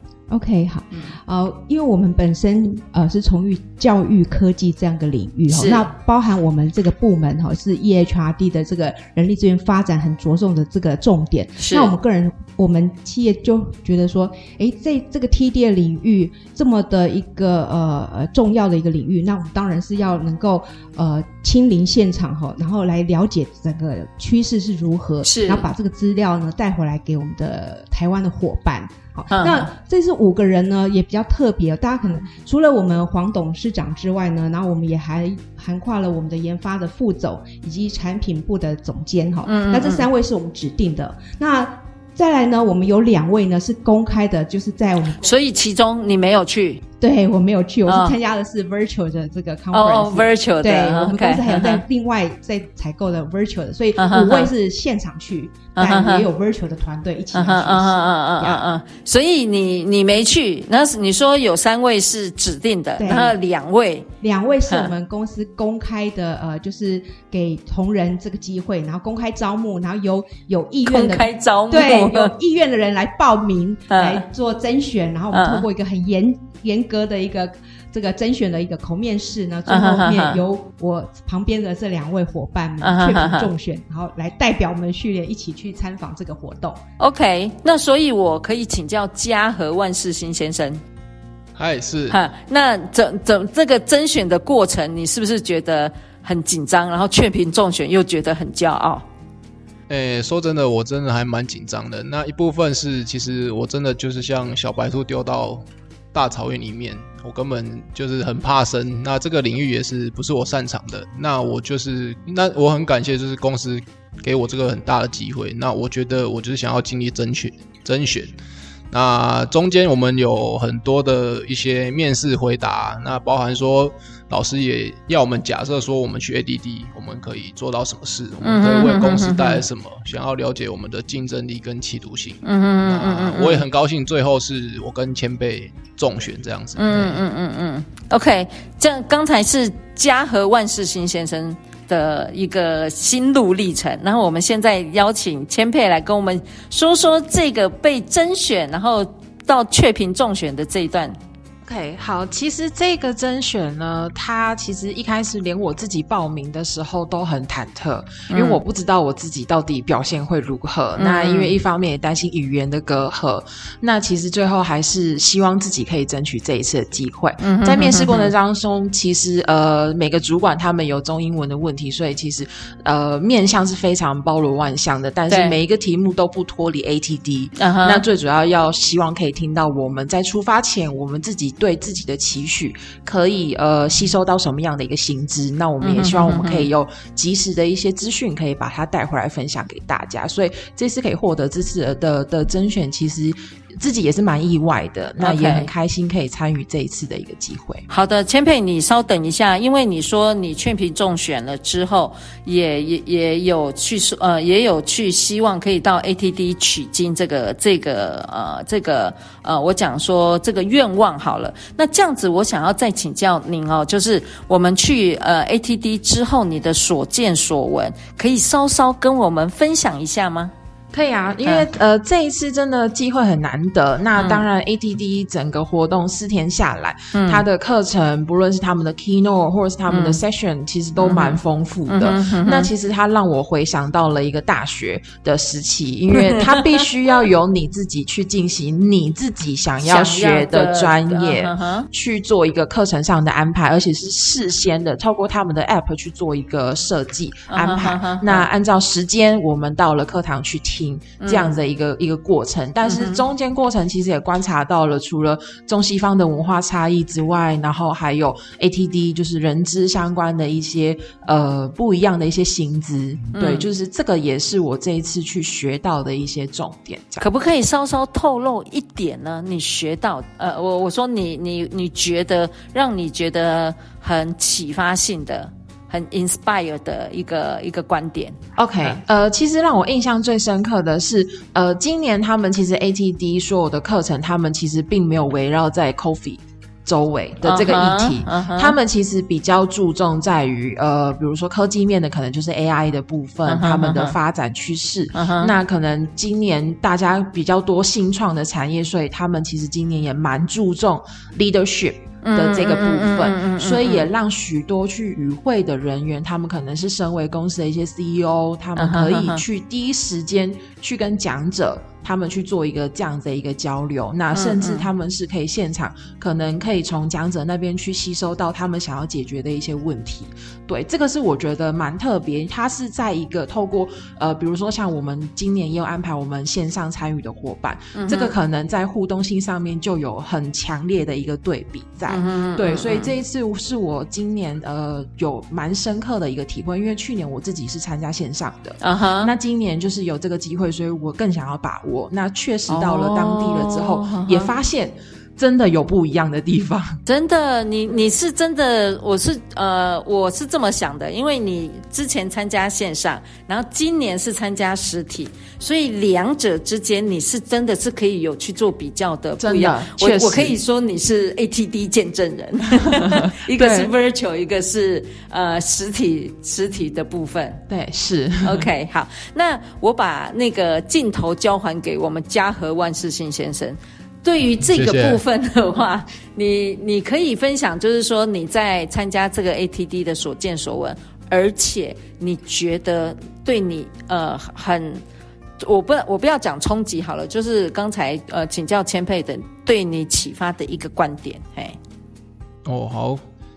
OK，好，嗯、呃，因为我们本身呃是从育教育科技这样的领域哈，那包含我们这个部门哈是 EHRD 的这个人力资源发展很着重的这个重点。是，那我们个人，我们企业就觉得说，诶，在这个 TD 的领域这么的一个呃呃重要的一个领域，那我们当然是要能够呃亲临现场哈，然后来了解整个趋势是如何，是，然后把这个资料呢带回来给我们的台湾的伙伴。好，那这是五个人呢，也比较特别。大家可能除了我们黄董事长之外呢，然后我们也还涵盖了我们的研发的副总以及产品部的总监哈。嗯，嗯，嗯，那这三位是我们指定的。那再来呢，我们有两位呢是公开的，就是在我们。所以其中你没有去。对，我没有去，我是参加的是 virtual 的这个 conference。哦，virtual 的。对，我们公司还有在另外在采购的 virtual 的，所以五位是现场去，但也有 virtual 的团队一起来学习。嗯嗯嗯嗯嗯。所以你你没去，那你说有三位是指定的，然后两位，两位是我们公司公开的，呃，就是给同仁这个机会，然后公开招募，然后有有意愿的公开招募，对，有意愿的人来报名来做甄选，然后我们通过一个很严严格。歌的一个这个甄选的一个口面试呢，最后面由我旁边的这两位伙伴们确评中选，然后来代表我们序列一起去参访这个活动。OK，那所以我可以请教嘉和万事兴先生。嗨，是哈，那整整这个甄选的过程，你是不是觉得很紧张？然后确评中选又觉得很骄傲？诶，说真的，我真的还蛮紧张的。那一部分是，其实我真的就是像小白兔丢到。大草原里面，我根本就是很怕生。那这个领域也是不是我擅长的。那我就是，那我很感谢，就是公司给我这个很大的机会。那我觉得我就是想要尽力争取、甄选。那中间我们有很多的一些面试回答，那包含说老师也要我们假设说我们去 ADD，我们可以做到什么事，我们可以为公司带来什么，想要了解我们的竞争力跟企图心。嗯嗯嗯嗯，我也很高兴，最后是我跟千贝中选这样子。嗯嗯嗯嗯，OK，这样刚才是家和万事兴先生的一个心路历程，然后我们现在邀请千佩来跟我们说说这个被甄选，然后到确评中选的这一段。OK，好，其实这个甄选呢，它其实一开始连我自己报名的时候都很忐忑，因为我不知道我自己到底表现会如何。嗯、那因为一方面也担心语言的隔阂，那其实最后还是希望自己可以争取这一次的机会。嗯、在面试过程当中，其实呃每个主管他们有中英文的问题，所以其实呃面向是非常包罗万象的，但是每一个题目都不脱离 ATD。嗯、那最主要要希望可以听到我们在出发前我们自己。对自己的期许，可以呃吸收到什么样的一个薪资？那我们也希望我们可以有及时的一些资讯，可以把它带回来分享给大家。所以这次可以获得这次的的，的甄选，其实。自己也是蛮意外的，那也很开心可以参与这一次的一个机会。好的，千佩，你稍等一下，因为你说你雀屏中选了之后，也也也有去说呃，也有去希望可以到 ATD 取经这个这个呃这个呃，我讲说这个愿望好了。那这样子，我想要再请教您哦，就是我们去呃 ATD 之后，你的所见所闻，可以稍稍跟我们分享一下吗？可以啊，因为、嗯、呃这一次真的机会很难得。那当然，ATD 整个活动四天下来，嗯、它的课程不论是他们的 keynote 或者是他们的 session，、嗯、其实都蛮丰富的。那其实它让我回想到了一个大学的时期，因为 它必须要由你自己去进行你自己想要学的专业，去做一个课程上的安排，而且是事先的透过他们的 app 去做一个设计安排。嗯、那按照时间，我们到了课堂去听。这样的一个、嗯、一个过程，但是中间过程其实也观察到了，除了中西方的文化差异之外，然后还有 ATD 就是人资相关的一些呃不一样的一些薪资，嗯、对，就是这个也是我这一次去学到的一些重点。可不可以稍稍透露一点呢？你学到呃，我我说你你你觉得让你觉得很启发性的。很 inspire 的一个一个观点。OK，、嗯、呃，其实让我印象最深刻的是，呃，今年他们其实 ATD 所有的课程，他们其实并没有围绕在 Coffee 周围的这个议题，uh huh, uh huh. 他们其实比较注重在于，呃，比如说科技面的，可能就是 AI 的部分，uh huh, uh huh. 他们的发展趋势。Uh huh. 那可能今年大家比较多新创的产业，所以他们其实今年也蛮注重 leadership。的这个部分，所以也让许多去与会的人员，他们可能是身为公司的一些 CEO，他们可以去第一时间去跟讲者。他们去做一个这样的一个交流，那甚至他们是可以现场，可能可以从讲者那边去吸收到他们想要解决的一些问题。对，这个是我觉得蛮特别。它是在一个透过呃，比如说像我们今年也有安排我们线上参与的伙伴，嗯、这个可能在互动性上面就有很强烈的一个对比在。对，所以这一次是我今年呃有蛮深刻的一个体会，因为去年我自己是参加线上的，嗯哼，那今年就是有这个机会，所以我更想要把握。那确实到了当地了之后，哦、也发现。真的有不一样的地方，真的，你你是真的，我是呃，我是这么想的，因为你之前参加线上，然后今年是参加实体，所以两者之间你是真的是可以有去做比较的不一样。我我可以说你是 ATD 见证人，一个是 virtual，一个是呃实体实体的部分。对，是 OK。好，那我把那个镜头交还给我们家和万事兴先生。对于这个部分的话，谢 谢你你可以分享，就是说你在参加这个 ATD 的所见所闻，而且你觉得对你呃很，我不我不要讲冲击好了，就是刚才呃请教千佩的对你启发的一个观点，嘿。哦好，